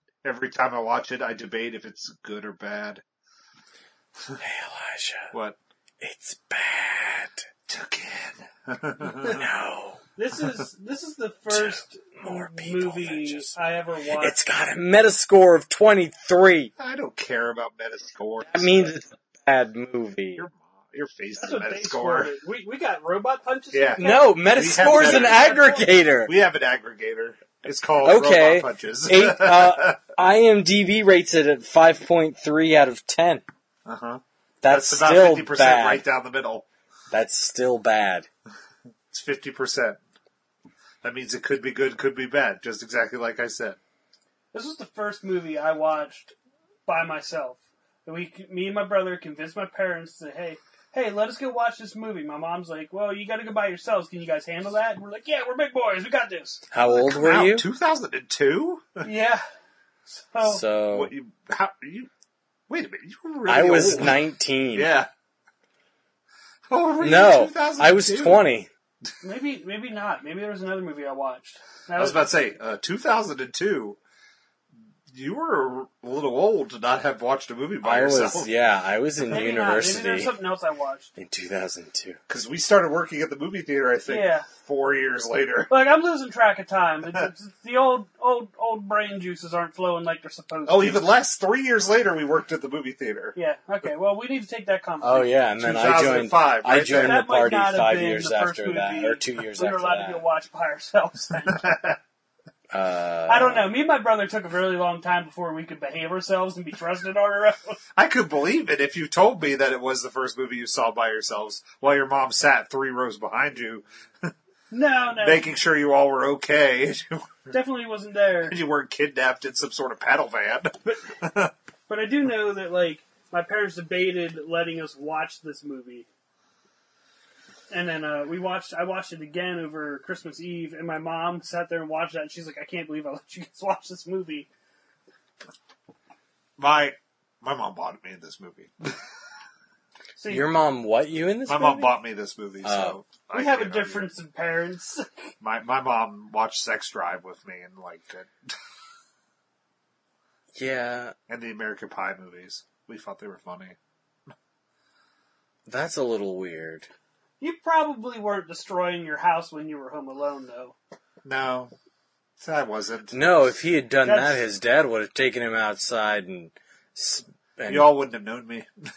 every time I watch it, I debate if it's good or bad. Hey, Elijah, What it's bad. again? No, this is this is the first more people than movie just- I ever watched. it's got a Metascore of 23. I don't care about Metascore. That means it's a bad movie. your your face That's is a what Metascore Metascore. is. We, we got robot punches. Yeah. Okay. No, Metascore's an aggregator. We have an aggregator. It's called Okay. Robot Punches. Eight, uh, IMDb rates it at 5.3 out of 10. uh-huh. That's, That's about still fifty percent bad. right down the middle. That's still bad. It's fifty percent. That means it could be good, could be bad, just exactly like I said. This was the first movie I watched by myself. We, me and my brother convinced my parents that hey, hey, let us go watch this movie. My mom's like, well, you got to go by yourselves. Can you guys handle that? And we're like, yeah, we're big boys. We got this. How old were you? Two thousand and two. yeah. So, So What you? How you? Wait a minute. You were really Oh. I was old. 19. Yeah. How old were you in No, I was 2002? 20. maybe maybe not. Maybe there was another movie I watched. That I was about to say, uh, 2002. You were a little old to not have watched a movie I by yourself. was yeah, I was in maybe not. Maybe there was university something else I watched. in 2002. Because we started working at the movie theater, I think, Yeah. four years later. Like I'm losing track of time. It's, it's, the old old old brain juices aren't flowing like they're supposed Oh, to. even less. Three years later, we worked at the movie theater. Yeah. Okay. Well, we need to take that conversation. Oh yeah, and then I joined 2005, I right joined there. the That might party not have 5 been years the first after that movie or 2 years we were after allowed to go that. watch by ourselves. then. Uh, I don't know. Me and my brother took a really long time before we could behave ourselves and be trusted on our own. I could believe it if you told me that it was the first movie you saw by yourselves while your mom sat three rows behind you, No, no, making sure you all were okay definitely wasn't there. and you weren't kidnapped in some sort of paddle van. But I do know that like my parents debated letting us watch this movie. And then uh, we watched. I watched it again over Christmas Eve, and my mom sat there and watched that. And she's like, "I can't believe I let you guys watch this movie." My my mom bought me this movie. See, your mom what you in this My movie? mom bought me this movie, Oh. so we I have a can't argue. difference in parents. My my mom watched Sex Drive with me and liked it, Yeah, and the American Pie movies. We thought they were funny. that's a little weird. you probably weren't destroying your house when you were home alone, though. No, I wasn't. No, if he had done That's- that, his dad would have taken him outside and s- and Y'all wouldn't have known me.